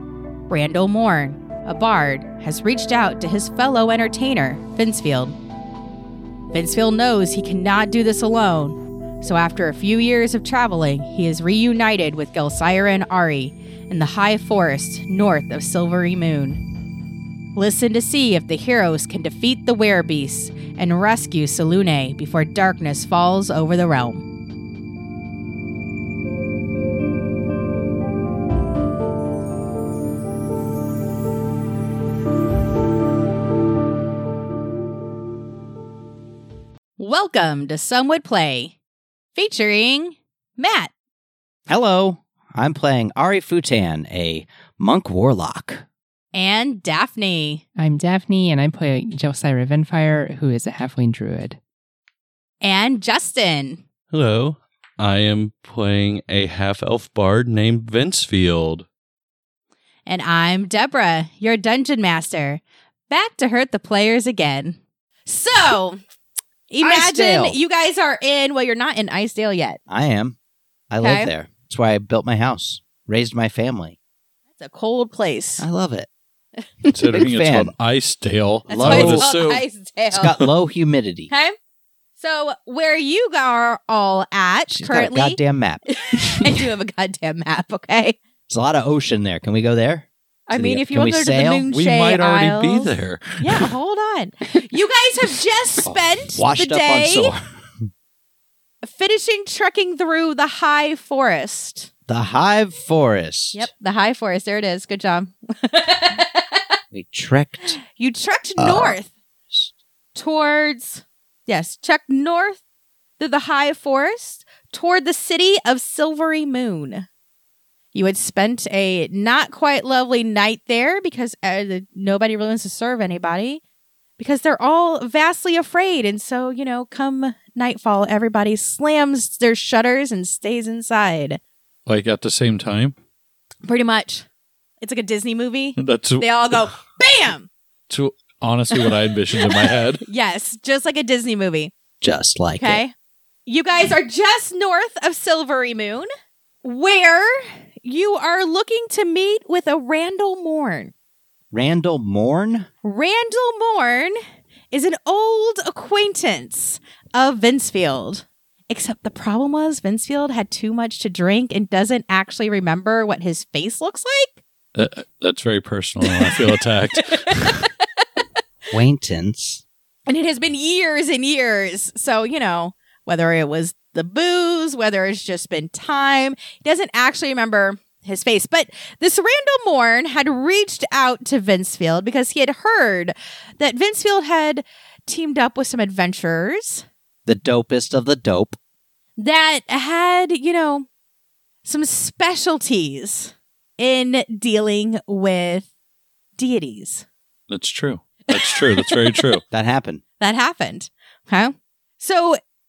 Brando Morn, a bard, has reached out to his fellow entertainer, Finsfield. Finsfield knows he cannot do this alone, so after a few years of traveling, he is reunited with Gelsira and Ari in the high forest north of Silvery Moon. Listen to see if the heroes can defeat the werbeasts and rescue Salune before darkness falls over the realm. Welcome to Some Would Play, featuring Matt. Hello, I'm playing Ari Futan, a monk warlock. and Daphne. I'm Daphne, and I play Jelsira Venfire, who is a halfling druid. And Justin. Hello. I am playing a half elf bard named Vincefield. And I'm Deborah, your dungeon master, back to hurt the players again. So, imagine Icedale. you guys are in, well, you're not in Icedale yet. I am. I Okay. live there. That's why I built my house, raised my family. It's a cold place. I love it. Considering Big it's fan. called Ice Tail, That's love why I it's would the called assume It's Icedale. got low humidity. okay. So, where you are all at She's got a currently, goddamn map. I do have a goddamn map, okay? There's a lot of ocean there. Can we go there? I the- mean, if you can want we to go to sail? the We Moonshade we might already Isles- be there. Yeah, hold on. You guys have just spent Washed the up on day shore. finishing trekking through the high forest. The Hive Forest. Yep, the high forest. There it is. Good job. We trekked. you trekked Uh. north towards, yes, check north through the high forest toward the city of Silvery Moon. You had spent a not quite lovely night there because uh, the- nobody really wants to serve anybody because they're all vastly afraid. And so, you know, come nightfall, everybody slams their shutters and stays inside. Like at the same time. Pretty much. It's like a Disney movie. That's They all go, bam! to honestly what I envisioned in my head. Yes, just like a Disney movie. Just like Okay. it. You guys are just north of Silvery Moon, where you are looking to meet with a Randall Morn. Randall Morn? Randall Morn is an old acquaintance of Vincefield. Except the problem was Vincefield had too much to drink and doesn't actually remember what his face looks like. That's very personal. and I feel attacked. Acquaintance. And it has been years and years. So, you know, whether it was the booze, whether it's just been time, he doesn't actually remember his face. But this Randall Morn had reached out to Vincefield because he had heard that Vincefield had teamed up with some adventurers The dopest of the dope. that had, you know, some specialties in dealing with deities. That's true. That's true. That's very true. That happened. That happened. Okay. So,